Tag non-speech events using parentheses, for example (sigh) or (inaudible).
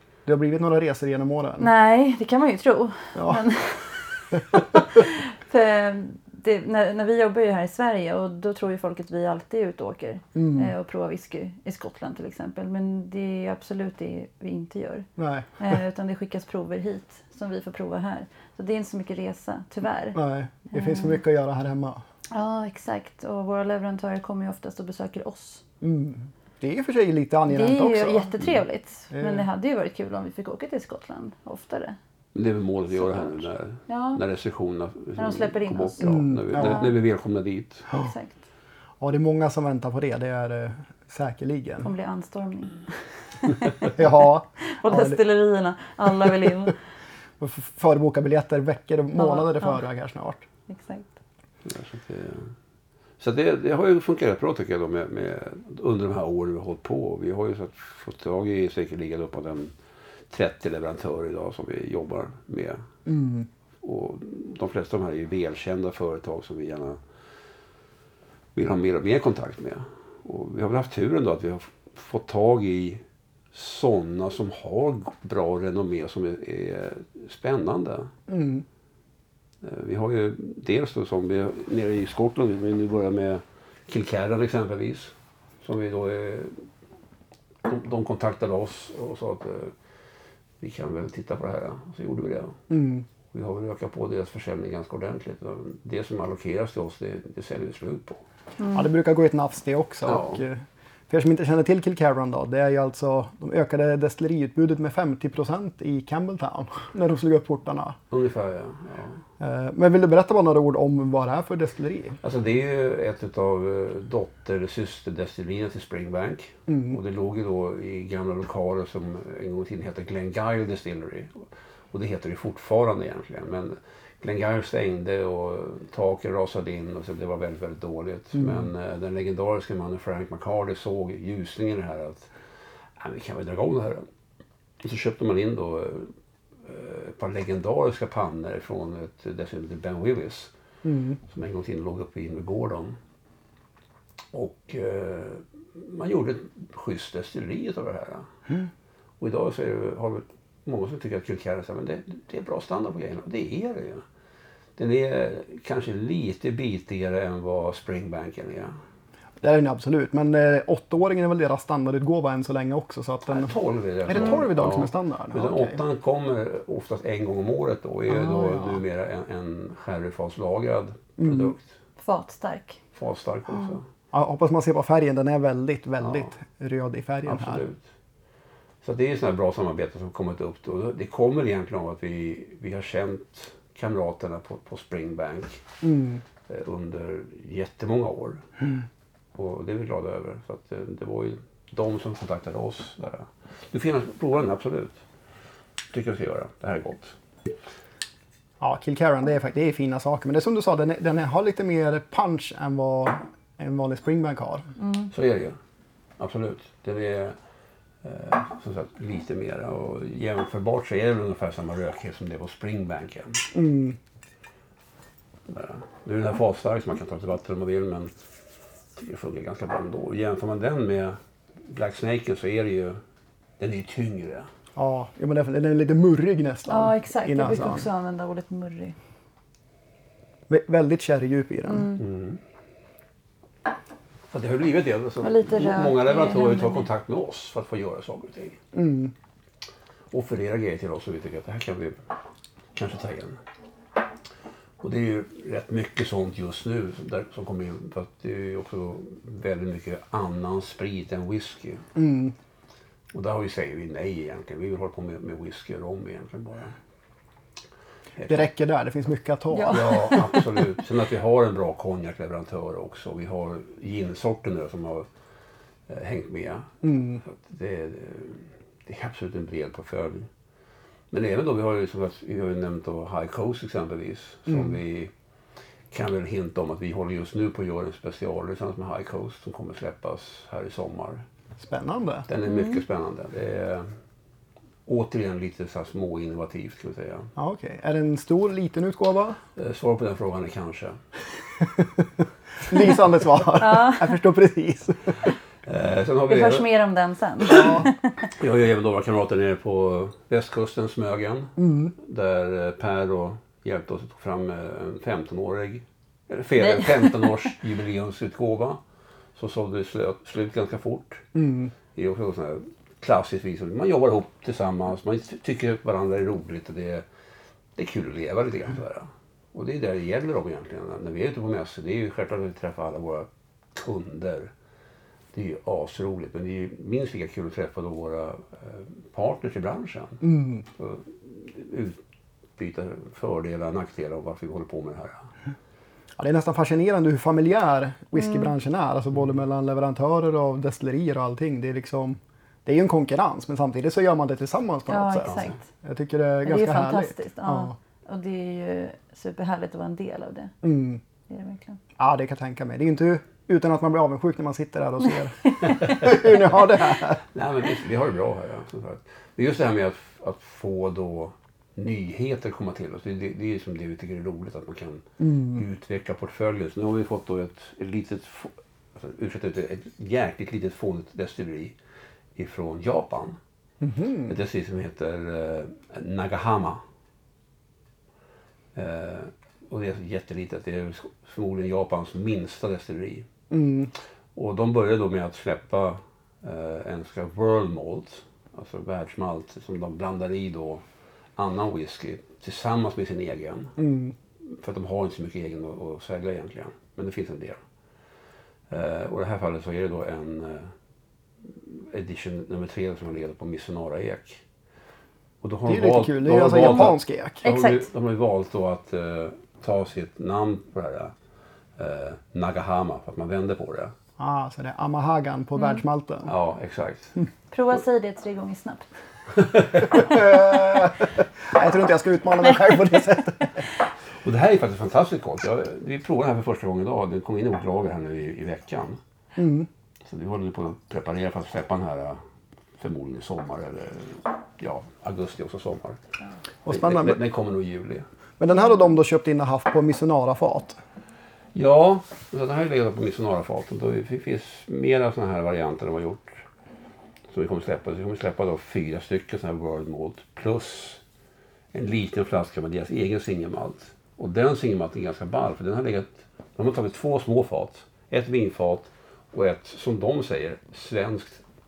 Det har blivit några resor genom åren. Nej, det kan man ju tro. Ja. Men (laughs) för det, när, när vi jobbar ju här i Sverige och då tror ju folk att vi alltid är ute och åker Mm. eh, och provar whisky i Skottland till exempel. Men det är absolut det vi inte gör. Nej, Eh, utan det skickas prover hit som vi får prova här. Så det är inte så mycket resa, tyvärr. nej. Det finns för mycket att göra här hemma. Ja, exakt. Och våra leverantörer kommer ju oftast och besöker oss. Mm. Det är i och för sig lite Det angenämt är ju också. jättetrevligt. Mm. Men det hade ju varit kul om vi fick åka till Skottland oftare. Det är väl målet att göra här nu när, Ja, när restriktionerna När de släpper in oss. Ja, Mm, när, vi, ja. när, när vi är välkomna dit. exakt. Ja, det är många som väntar på det. Det är det Det säkerligen. kommer bli anstormning. (laughs) Ja, (laughs) På Ja, det- destillerierna. Alla vill in. (laughs) förboka biljetter veckor och månader i ja. förväg här snart. Exakt. Så, det, det, har ju funkat bra tycker jag då med, med, under de här åren vi har hållit på. Vi har ju så att, fått tag i säkerligen uppåt en 30 leverantörer idag som vi jobbar med. Mm. Och de flesta av de här är ju välkända företag som vi gärna vill ha mer och mer kontakt med. Och vi har väl haft turen då att vi har fått tag i sådana som har bra renommé som är, är spännande. Mm. Eh, Vi har ju dels då som vi nere i Skottland, vi nu börjar med Kilkerran exempelvis. Som vi då är, de, de kontaktade oss och sa att eh, vi kan väl titta på det här. Så gjorde vi det. Mm. Vi har väl ökat på deras försäljning ganska ordentligt. Det som allokeras till oss det, det säljer vi slut på. Ja, det brukar gå i ett nafs det också. Ja. Och, eh, för er som inte känner till Kilkerran då, det är ju alltså, de ökade destilleriutbudet med 50% i Campbelltown (laughs) när de slog upp portarna. Ungefär ja. ja. Eh, Men vill du berätta bara några ord om vad det är för destilleri? Alltså det är ju ett av dotter eller systerdestillerierna till Springbank. Mm. Och det låg ju då i gamla lokaler som en gång i tiden hette Glengyle Distillery. Och det heter det fortfarande egentligen. Men Glengyle stängde och taken rasade in och så det var väldigt, väldigt dåligt. Mm. Men eh, den legendariska mannen Frank McCarty såg ljusningen i det här att "Ja, vi kan väl dra igång det här. Och så köpte man in då eh, ett par legendariska pannor från ett heter Ben Willis Mm. som en gång till låg uppe i Invergården. Och eh, man gjorde ett schysst destilleri av det här. Och idag så är det, har vi många som tycker att Kilkerra men det, det är bra standard på grejerna. Och det är det ju. Den är kanske lite bitigare än vad Springbanken är. Det är den absolut, men eh, åttaåringen är väl deras standardutgåva än så länge också. Så att den, Nej, 12 är det. är det 12 idag som är standard? Men den Okej. åttan kommer oftast en gång om året då. Och är Ah, då ja. numera en, en sherryfaslagrad Mm. produkt. Fatstark. Fasstark också. Ja, hoppas man ser på färgen, den är väldigt, väldigt röd i färgen här. Absolut. Så det är sådana här bra samarbeten som kommit upp. Då. Det kommer egentligen av att vi, vi har känt kamraterna på, på Springbank Mm. eh, under jättemånga år. Och det är vi glada över. Så att, eh, det var ju de som kontaktade oss. Där. Du får gärna prova den, absolut. tycker jag ska göra. Det här är gott. Ja, Kilkerran, det är, fakt- det är fina saker. Men det är som du sa, den, är, den har lite mer punch än vad en vanlig Springbank har. Så är det ju. Absolut. Den är som sagt lite mera. Och jämförbart så är det väl ungefär samma rökighet som det var Springbanken. Mm. Där. Nu är den här fasstark som man kan ta till vatten om man vill men det funkar ganska bra ändå. Jämför man den med Black Snake så är det ju den är ju tyngre. Ja, men den är lite murrig nästan. Ja, exakt. Jag brukar också använda ordet murrig. Vä- Väldigt sherrydjup i den. Mm. Så det har blivit det. Så Och lite rök många leverantörer tar kontakt med oss för att få göra saker och ting. Mm. Offerera grejer till oss och vi tycker att det här kan vi kanske ta in. Och det är ju rätt mycket sånt just nu som, där, som kommer in. För att det är ju också väldigt mycket annan sprit än whisky. Mm. Och där har vi, säger vi nej egentligen. Vi vill hålla på med, med whisky och rom egentligen bara. Det räcker där, det finns mycket att ta. Ja. Ja, absolut. Sen att vi har en bra konjakleverantör också. Vi har ginsorten som har eh, hängt med. Mm. Det, är- det är absolut en bred portfölj. Men även då, vi har ju, som att, vi har ju nämnt då High Coast exempelvis. Som Mm. vi kan väl hinta om att vi håller just nu på att göra en special tillsammans med High Coast som kommer släppas här i sommar. Spännande. Den är mycket spännande. Det är återigen lite så här små innovativt kan vi säga. Ja, okej. Är det en stor, liten utgåva? Eh, Svar på den frågan är kanske. (laughs) Lysande svar. Jag förstår precis. Eh, sen har vi Det hörs mer om den sen. Ja. Vi har även några kamrater nere på västkusten, Smögen. Mm. Där eh, Per då hjälpte oss att ta fram eh, en 15-årig, eller fel, Nej. en 15-års jubileumsutgåva. Som sålde slut, slut ganska fort. Mm. Det är också sån klassiskt vis. Man jobbar ihop tillsammans, man ty- tycker varandra är roligt och det är, det är kul att leva lite grann. sådär. Och det är det det gäller om egentligen. När vi är ute på mässor, det är ju självklart att vi träffar alla våra kunder. Det är ju asroligt, men det är ju minst lika kul att träffa då våra eh, partners i branschen. Mm. Och utbyta fördelar, nackdelar och varför vi håller på med det här. Ja, det är nästan fascinerande hur familjär whiskybranschen är. Alltså både mellan leverantörer och destillerier och allting. Det är liksom det är ju en konkurrens men samtidigt så gör man det tillsammans på något Ja, sätt. exakt. Jag tycker det är Men det är ganska härligt. fantastiskt. Ja. Och det är ju superhärligt att vara en del av det. Mm. Det är det verkligen. Ja, det kan jag tänka mig. Det är inte utan att man blir avundsjuk när man sitter där och ser (laughs) hur ni har det här. Nej, men vi, vi har det bra här. Ja, det är just det här med att, att få då nyheter komma till oss. Det, det, det är som det vi tycker är roligt, att man kan utveckla portföljen. Så nu har vi fått då ett, ett litet, alltså, ursäkta, ett, ett jäkligt litet fånigt destilleri ifrån Japan. Ett destilleri som heter eh, Nagahama. Eh, och det är jättelitet. Det är förmodligen Japans minsta destilleri. Mm. Och de började då med att släppa eh, en så kallad World Malt, alltså världsmalt, som de blandar i då annan whisky tillsammans med sin egen. Mm. För att de har inte så mycket egen att, att sälja egentligen. Men det finns en del. Eh, och i det här fallet så är det då en eh, edition nummer tre som har legat på Missionara-ek. Och då har Det är de lite valt- kul. Det är alltså de att- japansk ek. de har, ju- Exakt. de har ju valt då att eh, ta sitt namn på det här eh, Nagahama för att man vänder på det. Ah, så det är Amahagan på Mm. världsmalten. Ja, exakt. Prova säg det tre gånger snabbt. (laughs) Jag tror inte jag ska utmana mig själv på det sättet. (laughs) Och det här är faktiskt fantastiskt gott. Jag, vi provar det här för första gången idag. Det kom in i vårt lager här nu i, i veckan. Mm. Så vi håller på att preparera för att släppa den här eh, förmodligen i sommar eller ja, augusti också sommar. Den, spännande. den, den kommer nog i juli. Men den här har de då köpt in och haft på Missionara-fat. Ja, den här är legat på Missionara-faten. Det finns mera sådana här varianter vi har gjort. Som vi kommer släppa. Så vi kommer släppa då fyra stycken sådana här World Malt. Plus en liten flaska med deras egen singelmalt. Och den singelmalten är ganska ball. För den har legat, de har tagit två små fat. Ett vinfat och ett, som de säger, svenskt